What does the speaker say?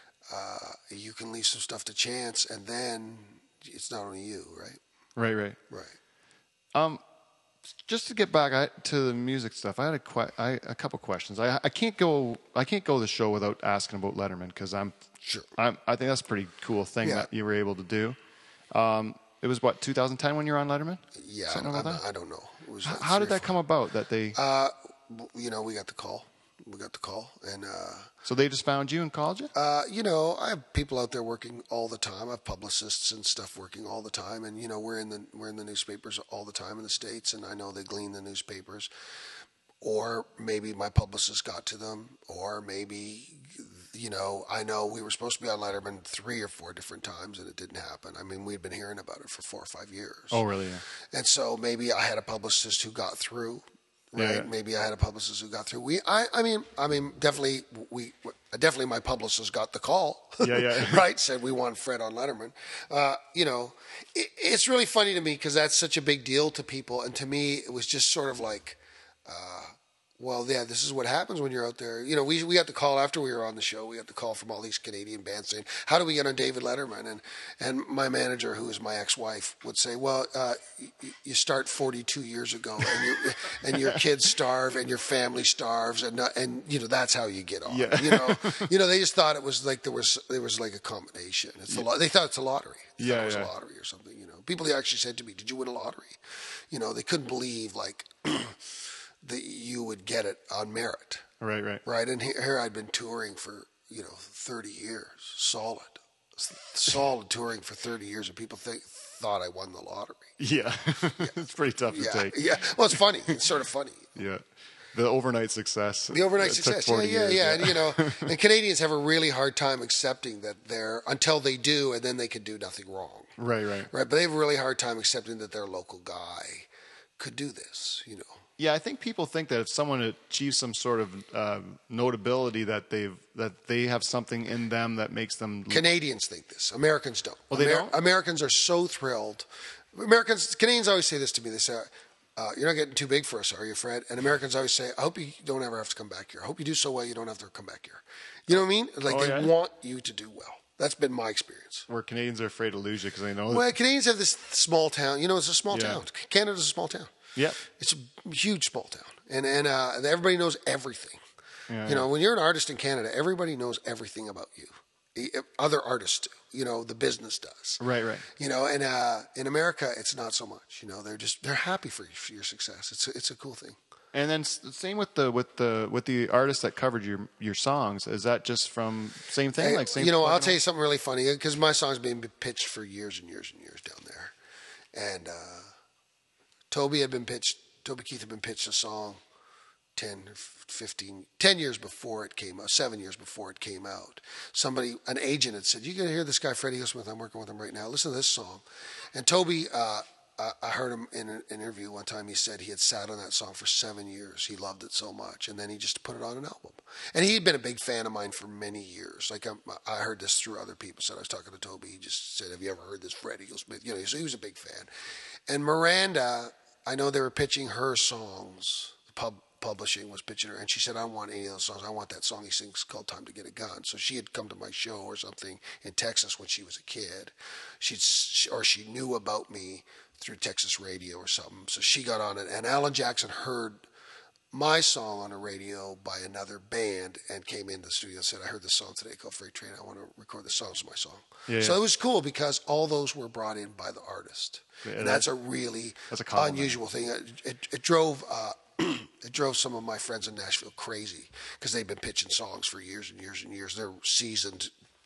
uh, you can leave some stuff to chance, and then it's not only you, right? right, right. Right. Um, just to get back I, to the music stuff, I had a que- I, a couple questions. I, I can't go I can't go the show without asking about Letterman because I'm Sure. I'm, I think that's a pretty cool thing Yeah. that you were able to do. Um, it was what 2010 when you were on Letterman. Yeah, I. I don't know. It was, H- uh, How did that come about? That they Uh, you know, we got the call. We got the call, and uh, so they just found you and called you. uh, you know, I have people out there working all the time. I have publicists and stuff working all the time, and you know, we're in the we're in the newspapers all the time in the states, and I know they glean the newspapers. Or maybe my publicist got to them, or maybe, you know, I know we were supposed to be on Letterman three or four different times, and it didn't happen. I mean, we'd been hearing about it for four or five years. oh, really? Yeah. And so maybe I had a publicist who got through, right? Yeah. Maybe I had a publicist who got through. We, I, I mean, I mean, definitely, we, definitely, my publicist got the call. Yeah, yeah. right. Said we want Fred on Letterman. Uh, you know, it, it's really funny to me because that's such a big deal to people, and to me, it was just sort of like. Uh, well, yeah, this is what happens when you're out there. You know, we we got the call after we were on the show. We got the call from all these Canadian bands saying, "How do we get on David Letterman?" And and my manager, who is my ex-wife, would say, "Well, uh, you, you start 42 years ago, and you and your kids starve, and your family starves, and not, and you know that's how you get on. Yeah. You know, you know they just thought it was like there was there was like a combination. It's a lot. They thought it's a lottery. They Yeah, it was yeah. a lottery or something. You know, people actually said to me, "Did you win a lottery?" You know, they couldn't believe like. that you would get it on merit, Right, right. right? And here, here I'd been touring for you know thirty years, solid, solid touring for thirty years, and people think thought I won the lottery. Yeah, it's pretty tough to take. yeah. Well, it's funny. It's sort of funny. Yeah, the overnight success. The overnight success, yeah, yeah, years, yeah, And you know, and Canadians have a really hard time accepting that they're until they do, and then they can do nothing wrong, Right, right. right? But they have a really hard time accepting that their local guy could do this. You know, Yeah, I think people think that if someone achieves some sort of uh, notability, that they've that they have something in them that makes them. Canadians think this. Americans don't. Oh, they don't? Americans are so thrilled. Americans, Canadians always say this to me. They say, uh, "You're not getting too big for us, are you, Fred?" And Americans always say, "I hope you don't ever have to come back here. I hope you do so well you don't have to come back here." You know what I mean? Like Oh, they yeah? want you to do well. That's been my experience. Where Canadians are afraid to lose you because they know. Well, Canadians have this small town. You know, it's a small Yeah. town. Canada's a small town. Yep. It's a huge small town, and and uh, everybody knows everything. Yeah, you know, when you're an artist in Canada, everybody knows everything about you. Other artists do. You know, the business does. Right, right. You know, and uh, in America, it's not so much. You know, they're just they're happy for, for your success. It's a, it's a cool thing. And then same with the with the with the artists that covered your your songs. Is that just from same thing? Hey, like same. you know, I'll tell you something really funny because my song's been pitched for years and years and years down there, and uh, Toby had been pitched. Toby Keith had been pitched a song 10, 15, 10 years before it came out, seven years before it came out. Somebody, an agent had said, "You got to hear this guy Fred Eaglesmith. I'm working with him right now. Listen to this song." And Toby, uh, I I heard him in an interview one time. He said he had sat on that song for seven years. He loved it so much, and then he just put it on an album. And he'd been a big fan of mine for many years. Like I'm, I heard this through other people. Said I was talking to Toby. He just said, "Have you ever heard this Fred Eaglesmith?" You know, so he was a big fan. And Miranda, I know they were pitching her songs. The pub publishing was pitching her, and she said, "I don't want any of those songs. I want that song he sings called Time to Get a Gun." So she had come to my show or something in Texas when she was a kid. She'd or she knew about me through Texas radio or something. So she got on it, and Alan Jackson heard my song on the radio by another band and came into the studio and said, I heard this song today called Freight Train. I want to record the song. It's my song. Yeah, so yeah. it was cool because all those were brought in by the artist. Yeah, and that's a really that's a unusual thing. It, it, it drove. Uh, it drove some of my friends in Nashville crazy because they've been pitching songs for years and years and years. They're seasoned